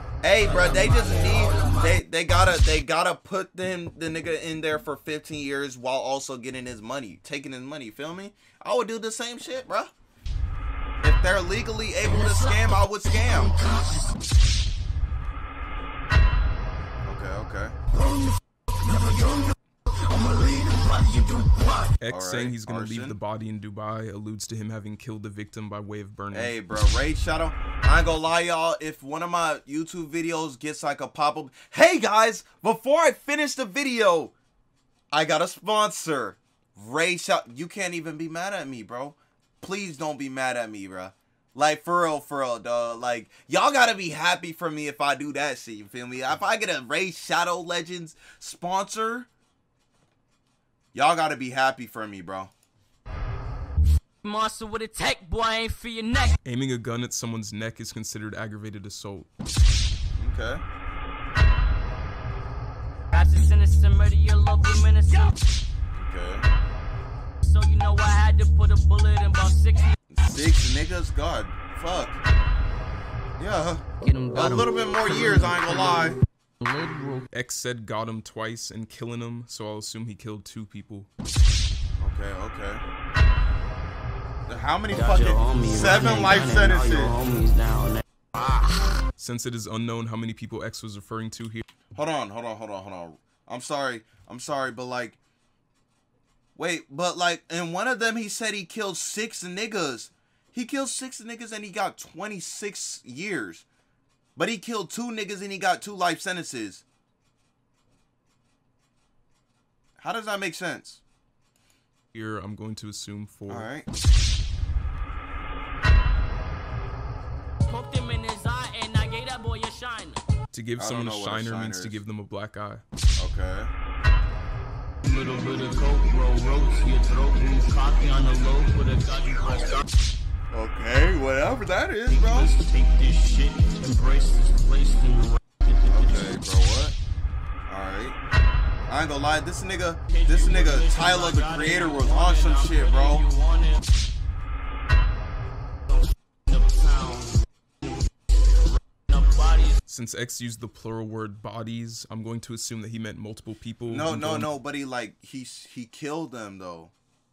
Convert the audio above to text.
hey, bro, they just need they they gotta they gotta put them the nigga in there for 15 years while also getting his money, taking his money. Feel me? I would do the same shit, bro. If they're legally able to scam, I would scam. Okay, okay. X Alright, saying he's gonna leave the body in Dubai alludes to him having killed the victim by way of burning. Hey, bro, Raid Shadow. I ain't gonna lie, y'all. If one of my YouTube videos gets like a pop up, hey guys, before I finish the video, I got a sponsor. Raid Shadow. You can't even be mad at me, bro. Please don't be mad at me, bro. Like for real, for real, dog. Like y'all gotta be happy for me if I do that shit. You feel me? If I get a Raid Shadow Legends sponsor, y'all gotta be happy for me, bro. Monster with a tech, boy, ain't for your neck. Aiming a gun at someone's neck is considered aggravated assault. Okay. Got to sinister murder your local minister. Okay. So you know I had to put a bullet in about six. Six niggas? God, fuck. Yeah. Get him, A got him. little bit more years, I ain't gonna lie. X said got him twice and killing him, so I'll assume he killed two people. Okay, okay. How many Got fucking seven life sentences? your homies down there. Since it is unknown how many people X was referring to here, Hold on, hold on, hold on, hold on. I'm sorry, I'm sorry, but like, wait, but like, in one of them, he said he killed six niggas. He killed six niggas and he got 26 years. But he killed two niggas and he got two life sentences. How does that make sense? Here, I'm going to assume four. All right. Poked him in his eye and I gave that boy a shine. To give I someone a know what a shiner shiner means to give them a black eye. Okay. Little bit of coke, roll ropes, your throat, move cocky on the low, put a gun pressed up. Okay, whatever that is, bro. Let's take this shit, embrace this place, and Okay, bro, what? Alright. I ain't gonna lie, this nigga, this nigga Tyler the creator was on some shit, bro. Since X used the plural word bodies, I'm going to assume that he meant multiple people. No, no, no, but he like he he killed them though.